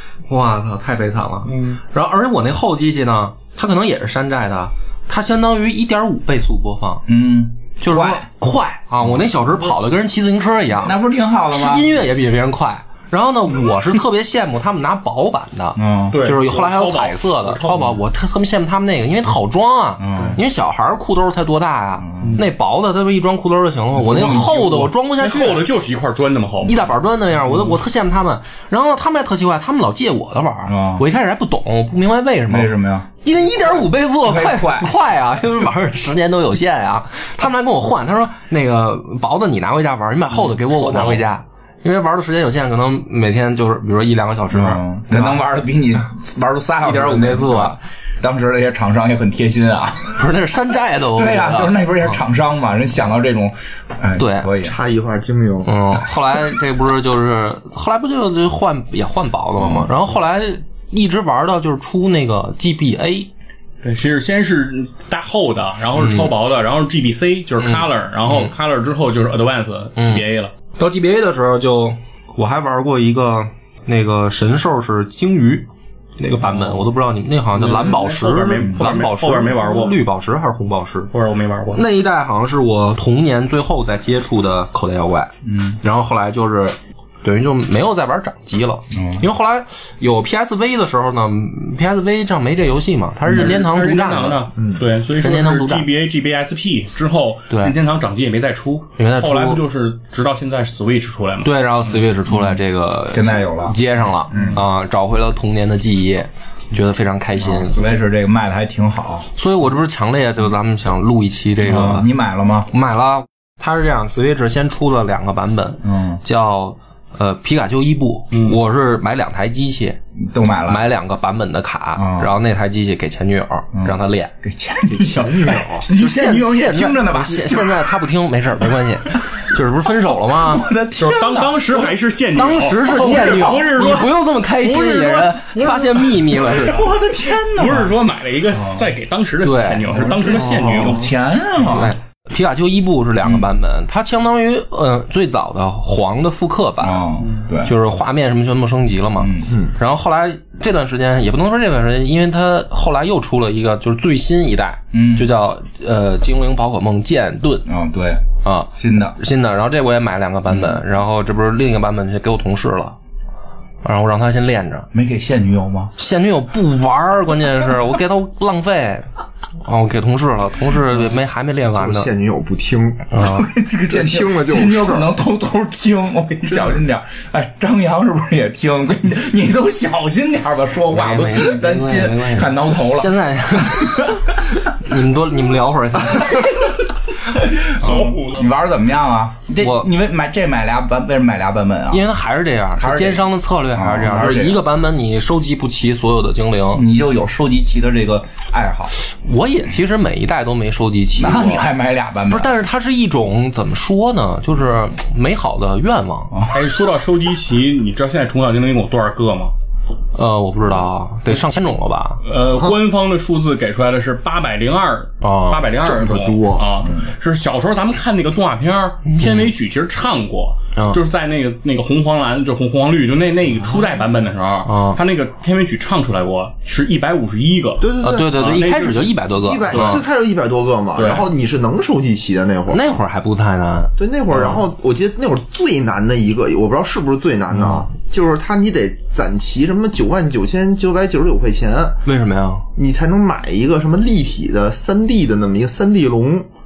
哇操，太悲惨了。嗯，然后而且我那后机器呢，它可能也是山寨的，它相当于一点五倍速播放，嗯，就是说快嗯快啊！我那小时候跑的跟人骑自行车一样，那不是挺好的吗是？音乐也比别人快。然后呢，我是特别羡慕 他们拿薄版的，嗯，对就是后来还有彩色的超薄，我特特别羡慕他们那个，因为好装啊。嗯因为小孩儿裤兜儿才多大呀，那薄的他不一装裤兜儿就行嗯了吗？我那个厚的我装不下那去，啊厚的就是一块砖那么厚一，大板砖那样，我嗯都我特羡慕他们。然后他们还特奇怪，他们老借我的玩儿啊，我一开始还不懂，我不明白为什么，为什么呀？因为一点五倍速快快快啊，因为玩儿十年都有限啊。他们还跟我换，他说那个薄的你拿回家玩儿，你把厚的给我，我拿回嗯家。因为玩儿的时间有限，可能每天就是比如说一两个小时，嗯，那能玩的比你玩出仨小一时点五倍速啊，当时那些厂商也很贴心啊， 不是那是山寨的，我对呀、呀，就是那边也是厂商嘛，人想到这种，哎，哦对可以，差异化经营，嗯，后来这不是就是后来不就就换也换薄的了嗯吗？然后后来一直玩到就是出那个 GBA，嗯对，是先是大厚的，然后是超薄的，然后是 GBC 就是嗯 Color，然后 Color 之后就是 Advance GBA 了，到 GBA 的时候就我还玩过一个那个神兽是鲸鱼。那个版本我都不知道你们那好像叫蓝宝石后边没，后边蓝没宝石后边没玩过绿宝石还是红宝石？或者我没玩过。那一代好像是我童年最后再接触的口袋妖怪，嗯，然后后来就是等于就没有再玩掌机了，哦嗯，因为后来有 PSV 的时候呢嗯，PSV 上没这游戏嘛，它是任天堂嗯它是独任占天堂的，的，对，所以任说是天堂独占 GBA、GBSP 之后，对任天堂掌机也没再出，也没再出后来不就是直到现在 Switch 出来嘛？对，然后 Switch 出来这嗯个现在有了接上了，啊，找回了童年的记忆，觉得非常开心， Switch 这个卖的还挺好，嗯所以我这不是强烈就咱们想录一期这个啊你买了吗？买了，它是这样，Switch 先出了两个版本，嗯，叫呃皮卡丘伊布，我是买两台机器，都买了，买两个版本的卡，嗯然后那台机器给前女友，让她练。给前女友， 你前女友也现听着呢吧？ 现现在她不听，没事儿没关系，就是不是分手了吗？我的天就是当当时还是现女友，哦当时是现女友，不是你说不用这么开心，不是说野人发现秘密了似的。我的天哪！不是说买了一个再给当时的对现女友，是当时的现女友有。钱啊！对，皮卡丘伊布是两个版本，它相当于呃最早的黄的复刻版，啊，对，就是画面什么全部升级了嘛。嗯，然后后来这段时间也不能说这段时间，因为它后来又出了一个就是最新一代，嗯就叫呃精灵宝可梦剑盾啊，对，啊新的新的。然后这我也买两个版本，然后这不是另一个版本就给我同事了。然后让他先练着。没给现女友吗？ 现女友不玩儿，关键是我给她浪费， 啊，我给同事了，同事没还没练完我呢。现女友不听，嗯这个现听了就现女友有事儿可能偷偷听，我给你小心点儿。哎，张扬是不是也听？ 你你都小心点儿吧，说话都没没担心没关系没关，系看挠头了。现在 你们多你们聊会儿先。你玩的怎么样啊？这我你为买这买俩版，为什么买俩版本啊？因为它还是这样，还是这样奸商的策略还是这哦样，还就是这是样一个版本你收集不齐所有的精灵。你就有收集齐的这个爱好，我也其实每一代都没收集齐过，那你还买俩版本？不是，但是它是一种怎么说呢？就是美好的愿望。哎，说到收集齐，你知道现在虫草精灵一共有多少个吗？呃，我不知道啊，得上千种了吧？呃，官方的数字给出来的是八百零二哦八百零二这么多啊！是小时候咱们看那个动画片儿片尾曲，其实唱过，就是在那个那个红黄蓝，就红红黄绿，就那那个初代版本的时候啊哦，他那个片尾曲唱出来过是一百五十一个，对对啊，对对嗯啊对，一那开就始就一百多个，一百对吧最开始有一百多个嘛，对然后你是能收集齐的那会儿。那会儿还不太难。对，那会儿，然嗯后我记得那会儿最难的一个，我不知道是不是最难的啊，嗯就是它你得攒齐什么九万九千九百九十九块钱，为什么呀？你才能买一个什么立体的三 D 的那么一个三 D 龙。